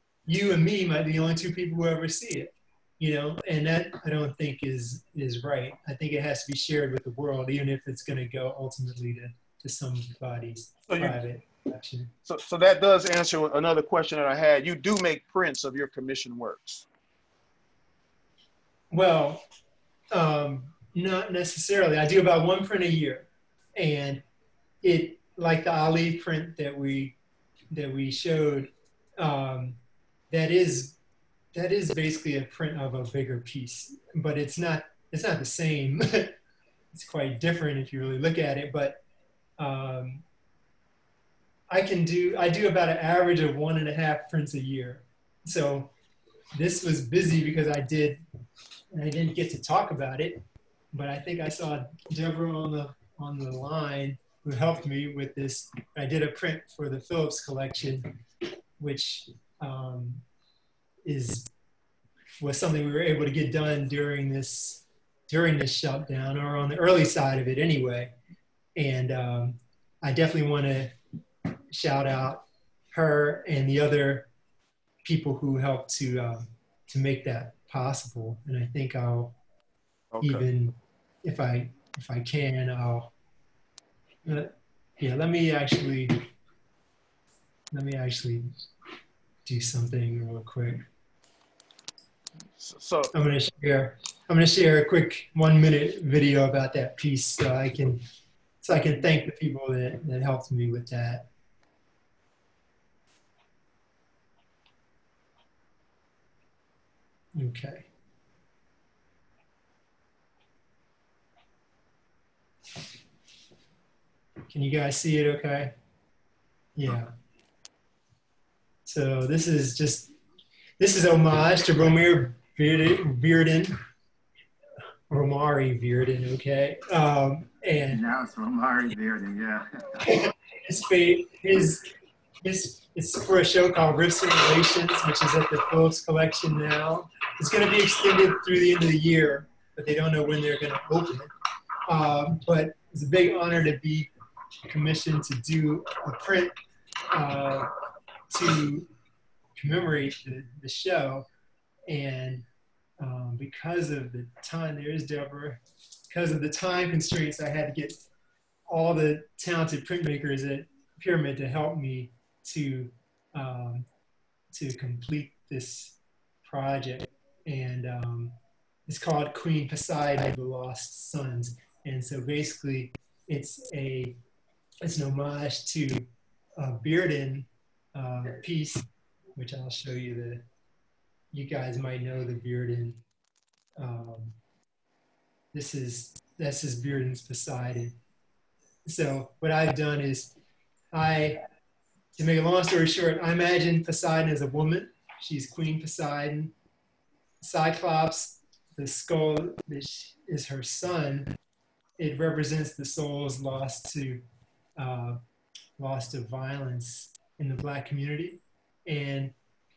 you and me might be the only two people who ever see it. You know, and that I don't think is is right. I think it has to be shared with the world, even if it's going to go ultimately to, to somebody's So private so, so that does answer another question that I had. You do make prints of your commission works. Well, um, not necessarily. I do about one print a year, and it like the Ali print that we that we showed. Um, that is that is basically a print of a bigger piece, but it's not it's not the same. it's quite different if you really look at it. But um, I can do I do about an average of one and a half prints a year. So this was busy because I did I didn't get to talk about it, but I think I saw Deborah on the on the line who helped me with this. I did a print for the Phillips collection, which um, is was something we were able to get done during this during this shutdown or on the early side of it anyway. And um, I definitely want to shout out her and the other people who helped to um, to make that possible. And I think I'll Okay. even if I if I can, I'll uh, yeah. Let me actually let me actually do something real quick. So, so I'm gonna share I'm gonna share a quick one minute video about that piece so I can so I can thank the people that, that helped me with that. Okay. Can you guys see it okay? Yeah. So this is just, this is homage to Romare Bearden, Romari Bearden, okay? Um, and Now it's Romari Bearden, yeah. his fate, his his it's for a show called Riffs and Relations, which is at the Phillips Collection now. It's going to be extended through the end of the year, but they don't know when they're going to open it. Um, but it's a big honor to be commissioned to do a print uh, to commemorate the, the show. And um, because of the time, there is Deborah, because of the time constraints, I had to get all the talented printmakers at Pyramid to help me to um, to complete this project. And um, it's called Queen Poseidon the Lost Sons. And so basically, it's a it's an homage to a Bearden uh, piece, which I'll show you the. You guys might know the Bearden. Um, this is this is Bearden's Poseidon. So what I've done is, I, to make a long story short, I imagine Poseidon as a woman. She's Queen Poseidon. Cyclops, the skull is her son. It represents the souls lost to uh, lost to violence in the black community. And